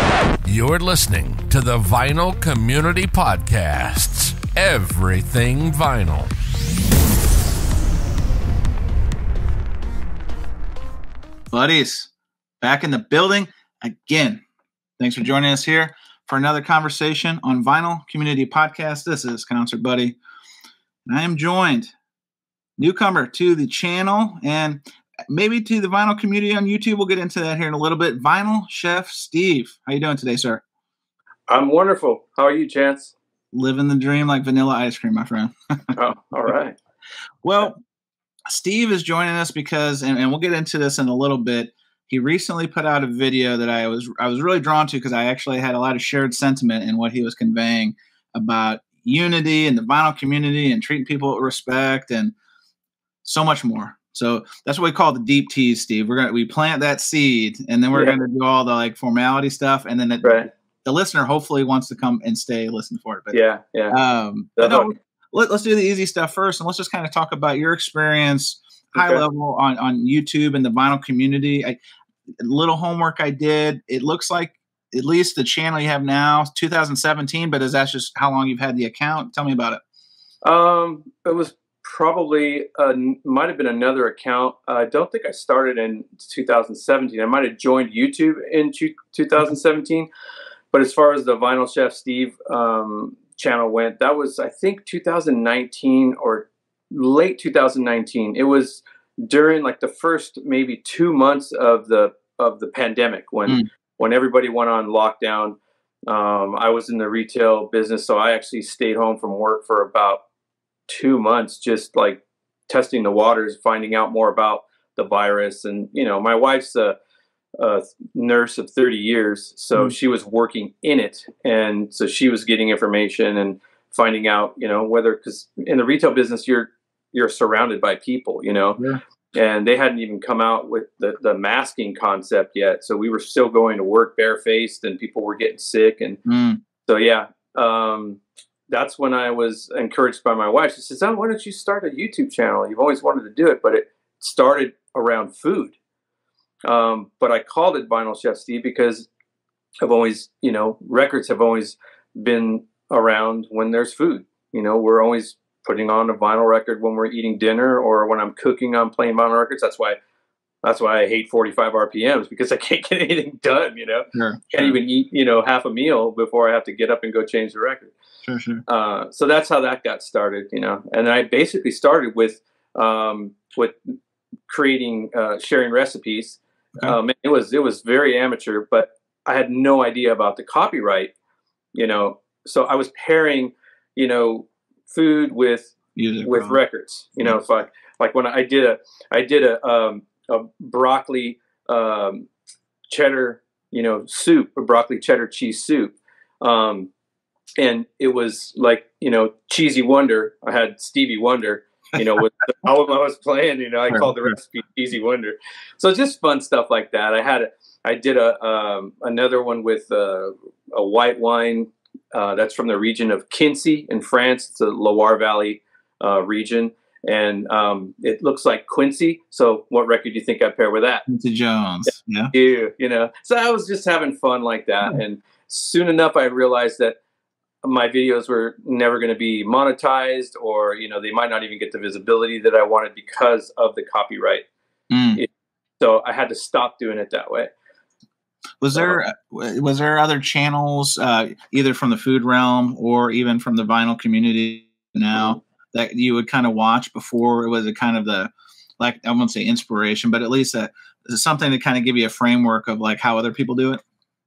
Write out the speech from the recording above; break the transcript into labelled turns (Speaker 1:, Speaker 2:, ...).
Speaker 1: You're listening to the Vinyl Community Podcasts. Everything vinyl.
Speaker 2: buddies back in the building again thanks for joining us here for another conversation on vinyl community podcast this is Concert Buddie and i am joined newcomer to the channel and maybe to the vinyl community on youtube we'll get into that here in a little bit. Vinyl chef steve how you doing today sir?
Speaker 3: I'm wonderful. How are you chance?
Speaker 2: Living the dream like vanilla ice cream my friend.
Speaker 3: Oh all right.
Speaker 2: Well Steve is joining us because, and, and, we'll get into this in a little bit. He recently put out a video that I was I was really drawn to because I actually had a lot of shared sentiment in what he was conveying about unity and the vinyl community and treating people with respect and so much more. So that's what we call the deep tease, Steve. We're gonna we plant that seed and then we're yeah. gonna do all the like formality stuff and then the, right. the listener hopefully wants to come and stay listen for it.
Speaker 3: But yeah, yeah.
Speaker 2: Um, no, let, us do the easy stuff first, and let's just kind of talk about your experience, high okay. level on on YouTube and the vinyl community. I, little homework I did. It looks like at least the channel you have now, 2017. But is that just how long you've had the account? Tell me about it.
Speaker 3: Um, it was probably uh, might have been another account. I don't think I started in 2017. I might have joined YouTube in 2017. But as far as the Vinyl Chef Steve um, channel went, that was I think 2019 or late 2019. It was during like the first maybe two months of the of the pandemic when mm. when everybody went on lockdown. Um, I was in the retail business, so I actually stayed home from work for about two months, just like testing the waters, finding out more about the virus. And you know, my wife's a a nurse of 30 years, so mm. she was working in it, and so she was getting information and finding out, you know, whether because in the retail business you're you're surrounded by people, you know, yeah. and they hadn't even come out with the the masking concept yet, so we were still going to work barefaced, and people were getting sick, and mm. so yeah. Um, that's when I was encouraged by my wife. She says, "Oh, why don't you start a YouTube channel? You've always wanted to do it, but it started around food." Um, but I called it Vinyl Chef Steve because I've always, you know, records have always been around when there's food. You know, we're always putting on a vinyl record when we're eating dinner or when I'm cooking, I'm playing vinyl records. That's why that's why I hate 45 RPMs because I can't get anything done, you know. Sure, can't even eat, you know, half a meal before I have to get up and go change the record. Uh, so that's how that got started, you know. And I basically started with um, with creating uh, sharing recipes Okay. Um, it was it was very amateur, but I had no idea about the copyright. You know, so I was pairing, you know, food with Music with records. You know, so like like when I did a I did a um, a broccoli um, cheddar you know soup, a broccoli cheddar cheese soup. Um, and it was like you know cheesy wonder. I had Stevie Wonder, you know, with the album I was playing, you know, I called the recipe Easy Wonder. So just fun stuff like that. I had, a, I did a um, another one with uh, a white wine uh, that's from the region of Quincy in France. It's a Loire Valley uh, region, and um, it looks like Quincy. So, what record do you think I pair with that?
Speaker 2: Quincy Jones.
Speaker 3: Yeah, you, you know. So I was just having fun like that, and soon enough, I realized that my videos were never going to be monetized or you know they might not even get the visibility that i wanted because of the copyright mm. so i had to stop doing it that way
Speaker 2: was there uh, was there other channels uh, either from the food realm or even from the vinyl community now that you would kind of watch before it was a kind of the like i won't say inspiration but at least a, something to kind of give you a framework of like how other people do it